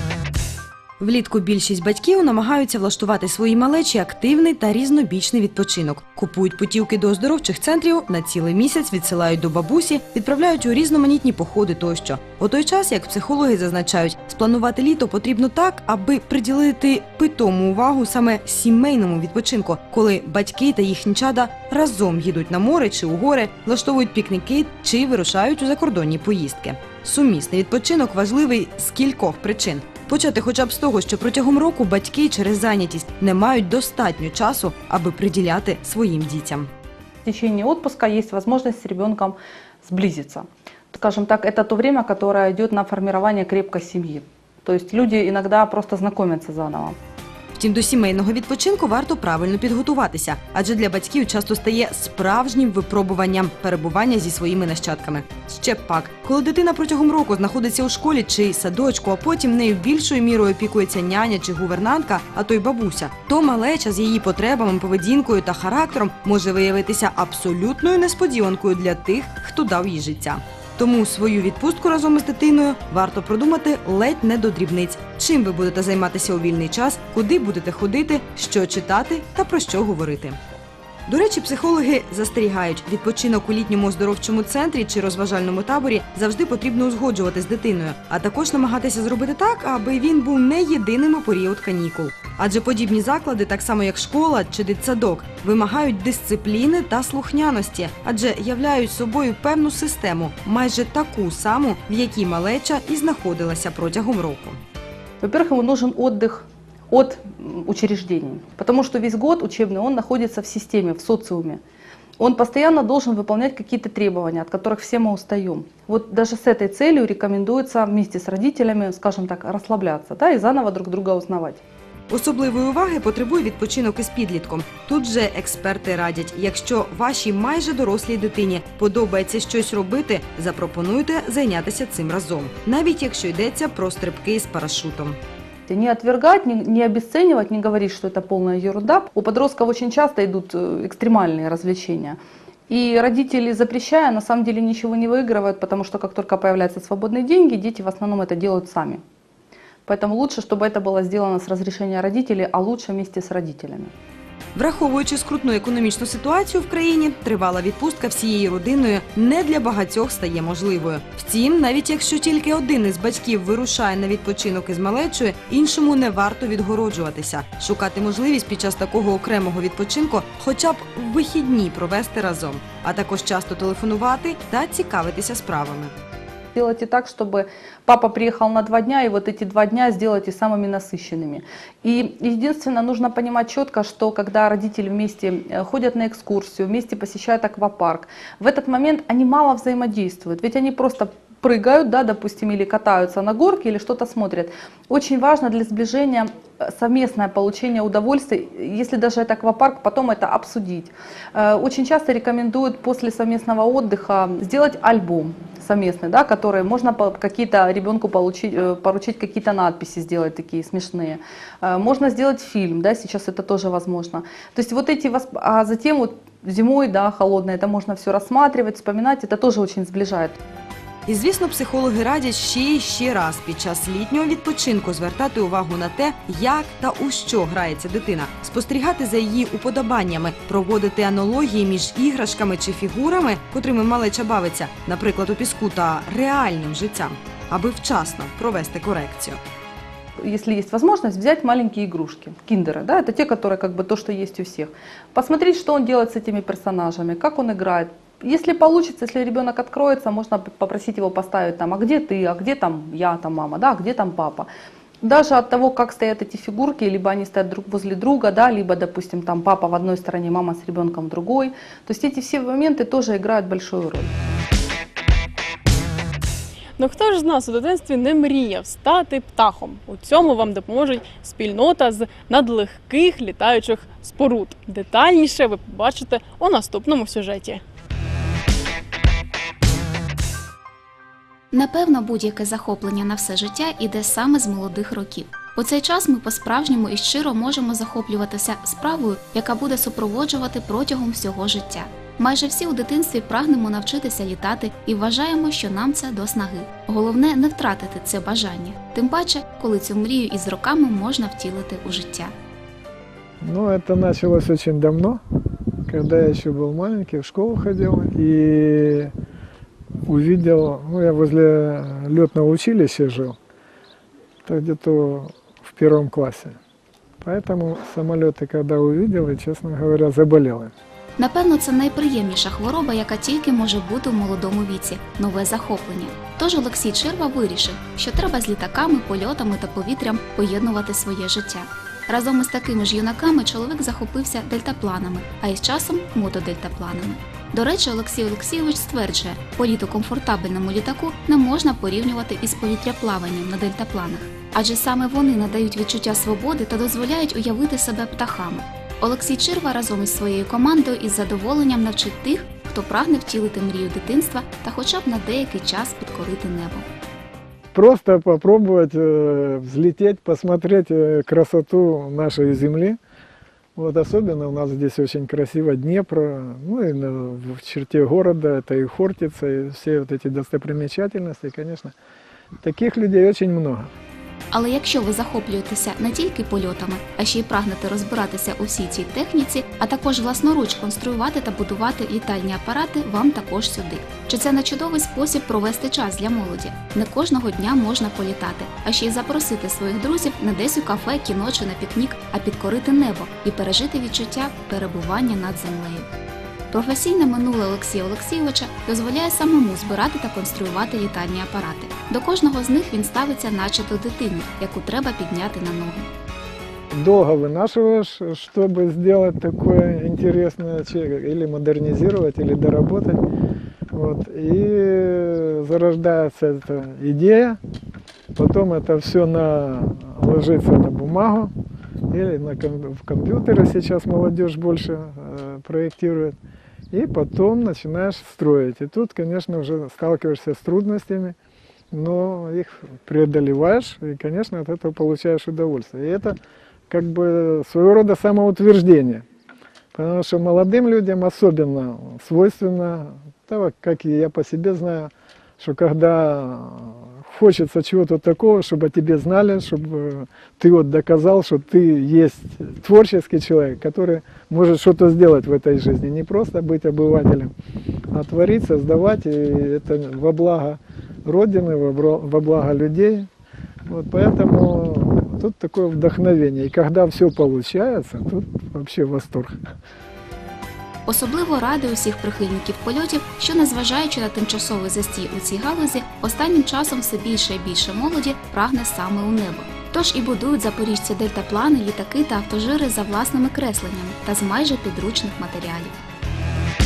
Влітку більшість батьків намагаються влаштувати своїй малечі активний та різнобічний відпочинок. Купують путівки до оздоровчих центрів, на цілий місяць відсилають до бабусі, відправляють у різноманітні походи тощо. У той час, як психологи зазначають, спланувати літо потрібно так, аби приділити питому увагу саме сімейному відпочинку, коли батьки та їхні чада разом їдуть на море чи у гори, влаштовують пікніки чи вирушають у закордонні поїздки. Сумісний відпочинок важливий з кількох причин. Почати хоча б з того, що протягом року батьки через зайнятість не мають достатньо часу, аби приділяти своїм дітям. В течение отпуска есть возможность с ребенком сблизиться. Скажем так, это то время, которое идет на формирование крепкой семьи. То есть люди иногда просто знакомятся заново. Втім, до сімейного відпочинку варто правильно підготуватися, адже для батьків часто стає справжнім випробуванням перебування зі своїми нащадками. Ще пак, коли дитина протягом року знаходиться у школі чи садочку, а потім нею більшою мірою опікується няня чи гувернантка, а то й бабуся, то малеча з її потребами, поведінкою та характером може виявитися абсолютною несподіванкою для тих, хто дав їй життя. Тому свою відпустку разом із дитиною варто продумати ледь не до дрібниць. Чим ви будете займатися у вільний час, куди будете ходити, що читати та про що говорити. До речі, психологи застерігають, відпочинок у літньому оздоровчому центрі чи розважальному таборі завжди потрібно узгоджувати з дитиною, а також намагатися зробити так, аби він був не єдиним у період канікул. Адже подібні заклади, так само як школа чи дитсадок, вимагають дисципліни та слухняності, адже являють собою певну систему, майже таку саму, в якій малеча і знаходилася протягом року. Во-первых, ему нужен отдых от учреждений. Потому что весь год учебный он находится в системе, в социуме. Он постоянно должен выполнять какие-то требования, от которых все мы устаем. Вот даже с этой целью рекомендуется вместе с родителями, скажем так, расслабляться да, и заново друг друга узнавать. Особливої уваги потребує відпочинок із підлітком. Тут же експерти радять, якщо вашій майже дорослій дитині подобається щось робити, запропонуйте зайнятися цим разом, навіть якщо йдеться про стрибки з парашутом. И Не отвергать, не, не обесценивать, не говорить, что это полная ерунда. У подростков очень часто идут э, экстремальные развлечения. И родители, запрещая, на самом деле ничего не выигрывают, потому что как только появляются свободные деньги, дети в основном это делают сами. Поэтому лучше, чтобы это было сделано с разрешения родителей, а лучше вместе с родителями. Враховуючи скрутну економічну ситуацію в країні, тривала відпустка всією родиною не для багатьох стає можливою. Втім, навіть якщо тільки один із батьків вирушає на відпочинок із малечою, іншому не варто відгороджуватися, шукати можливість під час такого окремого відпочинку, хоча б в вихідні провести разом, а також часто телефонувати та цікавитися справами. Сделайте так, чтобы папа приехал на два дня, и вот эти два дня сделайте самыми насыщенными. И единственное, нужно понимать четко, что когда родители вместе э, ходят на экскурсию, вместе посещают аквапарк, в этот момент они мало взаимодействуют, ведь они просто прыгают, да, допустим, или катаются на горке, или что-то смотрят. Очень важно для сближения э, совместное получение удовольствия, если даже это аквапарк, потом это обсудить. Э, Очень часто рекомендуют после совместного отдыха сделать альбом совместный, да, который можно какие-то ребенку получить, э, поручить какие-то надписи сделать такие смешные. Можно сделать фильм, да, сейчас это тоже возможно. То есть вот эти, а затем вот зимой, да, холодно, это можно все рассматривать, вспоминать, это тоже очень сближает. І звісно, психологи радять ще і ще раз під час літнього відпочинку звертати увагу на те, як та у що грається дитина, спостерігати за її уподобаннями, проводити аналогії між іграшками чи фігурами, котрими малеча бавиться, наприклад, у піску та реальним життям, аби вчасно провести корекцію. если есть возможность, взять маленькие игрушки, киндеры, да, это те, которые как бы то, что есть у всех. Посмотреть, что он делает с этими персонажами, как он играет, если получится, если ребенок откроется, можно попросить его поставить там, а где ты, а где там я, там мама, да, а где там папа. Даже от того, как стоят эти фигурки, либо они стоят друг возле друга, да, либо, допустим, там папа в одной стороне, мама с ребенком в другой. То есть эти все моменты тоже играют большую роль. Ну хто ж з нас у дитинстві не мріяв стати птахом? У цьому вам допоможе спільнота з надлегких літаючих споруд. Детальніше ви побачите у наступному сюжеті. Напевно, будь-яке захоплення на все життя іде саме з молодих років. У цей час ми по-справжньому і щиро можемо захоплюватися справою, яка буде супроводжувати протягом всього життя. Майже всі у дитинстві прагнемо навчитися літати і вважаємо, що нам це до снаги. Головне не втратити це бажання, тим паче, коли цю мрію із роками можна втілити у життя. Ну, это началось очень давно, когда я еще был маленький, в школу ходил и увидел, ну, я возле летного училища жил, то где-то в первом классе. Поэтому самолеты, когда увидел, и, честно говоря, заболел. Напевно, це найприємніша хвороба, яка тільки може бути в молодому віці нове захоплення. Тож Олексій Черва вирішив, що треба з літаками, польотами та повітрям поєднувати своє життя. Разом із такими ж юнаками чоловік захопився дельтапланами, а із часом мотодельтапланами. До речі, Олексій Олексійович стверджує, політ у комфортабельному літаку не можна порівнювати із повітряплаванням на дельтапланах, адже саме вони надають відчуття свободи та дозволяють уявити себе птахами. Олексій Чирва разом із своєю командою із задоволенням навчить тих, хто прагне втілити мрію дитинства та хоча б на деякий час підкорити небо. Просто попробовать э, взлететь, э, красоту нашей земли. Вот особенно у нас здесь очень красиво Днепр, ну и в черте города это и Хортица, и все вот эти достопримечательности, конечно. Таких людей очень много. Але якщо ви захоплюєтеся не тільки польотами, а ще й прагнете розбиратися у всій цій техніці, а також власноруч конструювати та будувати літальні апарати, вам також сюди. Чи це не чудовий спосіб провести час для молоді? Не кожного дня можна політати, а ще й запросити своїх друзів не десь у кафе, кіно чи на пікнік, а підкорити небо і пережити відчуття перебування над землею. Професійне минуле Олексія Олексійовича дозволяє самому збирати та конструювати літальні апарати. До кожного з них він ставиться, наче до дитини, яку треба підняти на ноги. Довго винашуєш, щоб зробити таке інтересне, человека, или модернизировать, или доработать. Вот. И зарождается эта идея, потом это все на, ложится на бумагу, или на, в компьютеры сейчас молодежь більше э, проектирует. И потом начинаешь строить. И тут, конечно, вже сталкиваешься з трудностями – но их преодолеваешь, и, конечно, от этого получаешь удовольствие. И это как бы своего рода самоутверждение. Потому что молодым людям особенно свойственно, вот как я по себе знаю, что когда хочется чего-то такого, чтобы о тебе знали, чтобы ты вот доказал, что ты есть творческий человек, который может что-то сделать в этой жизни, не просто быть обывателем, а творить, создавать, и это во благо Родины, во благо людей. Вот поэтому тут такое вдохновение. И когда все получается, тут вообще восторг. Особливо радий усіх прихильників польотів, що незважаючи на тимчасовий застій у цій галузі, останнім часом все більше і більше молоді прагне саме у небо. Тож і будують запоріжці дельтаплани, літаки та автожири за власними кресленнями та з майже підручних матеріалів.